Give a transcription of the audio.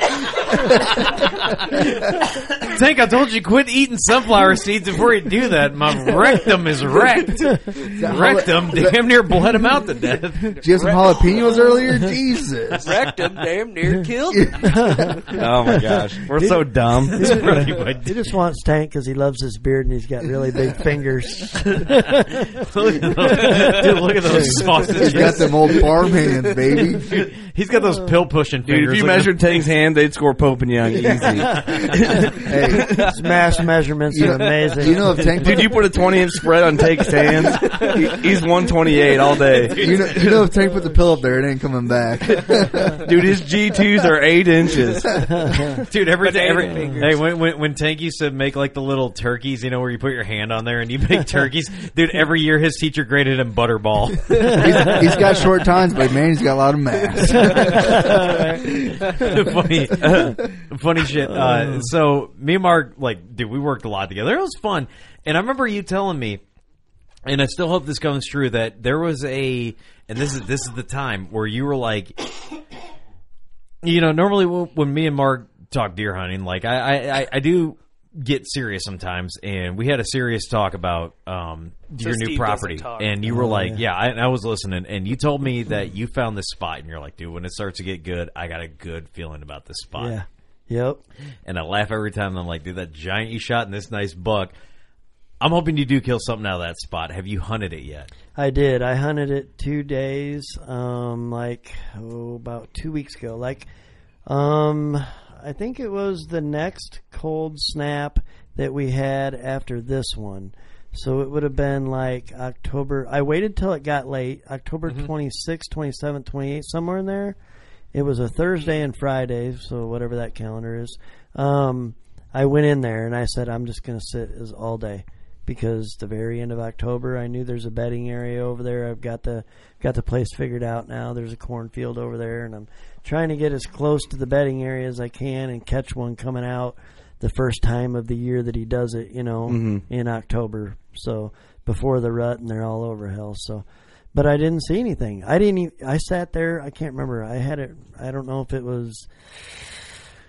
Tank, I told you quit eating sunflower seeds before you do that. My rectum is wrecked. rectum damn near bled him out to death. Did you have some jalapenos earlier? Jesus. Rectum damn near killed Oh my gosh, we're so dumb. He, That's really what I he just wants Tank because he loves his beard and he's got really big fingers. Dude, look at those sausages. He's got them old farm hands, baby. He's got those pill pushing Dude, fingers. if you Look at measured Tank's hand, they'd score Pope and Young easy. His mass measurements are amazing. Dude, you put a 20 inch spread on Tank's hands. he- He's 128 all day. You know, you know if Tank put the pill up there, it ain't coming back. Dude, his G2s are 8 inches. Dude, every day, every, fingers. hey, when, when when Tank used to make like the little turkeys, you know, where you put your hand on there and you make turkeys. Dude, every year his teacher graded him butterball. he's, he's got short tines, but man, he's got a lot of mass. funny, funny shit. Oh. Uh, so me and Mark, like, dude, we worked a lot together. It was fun, and I remember you telling me, and I still hope this comes true that there was a, and this is this is the time where you were like, you know, normally when when me and Mark talk deer hunting, like I I, I, I do get serious sometimes, and we had a serious talk about um, So your new Steve doesn't property, talk. and you were Oh, like, yeah. yeah, I, and I was listening, and you told me that you found this spot, and you're like, dude, when it starts to get good, I got a good feeling about this spot. Yeah. Yep. And I laugh every time. I'm like, dude, that giant you shot and this nice buck. I'm hoping you do kill something out of that spot. Have you hunted it yet? I did. I hunted it two days, um, like oh, about two weeks ago. Like, um, I think it was the next cold snap that we had after this one. So it would have been like October. I waited till it got late, October Mhm. twenty sixth, twenty seventh, twenty eighth, somewhere in there. It was a Thursday and Friday, so whatever that calendar is. Um, I went in there and I said, I'm just going to sit as all day because the very end of October, I knew there's a bedding area over there. I've got the got the place figured out now. There's a cornfield over there, and I'm trying to get as close to the bedding area as I can and catch one coming out the first time of the year that he does it. You know, Mhm. in October, so before the rut, and they're all over hell. So. But I didn't see anything. I didn't. Even, I sat there. I can't remember. I had it. I don't know if it was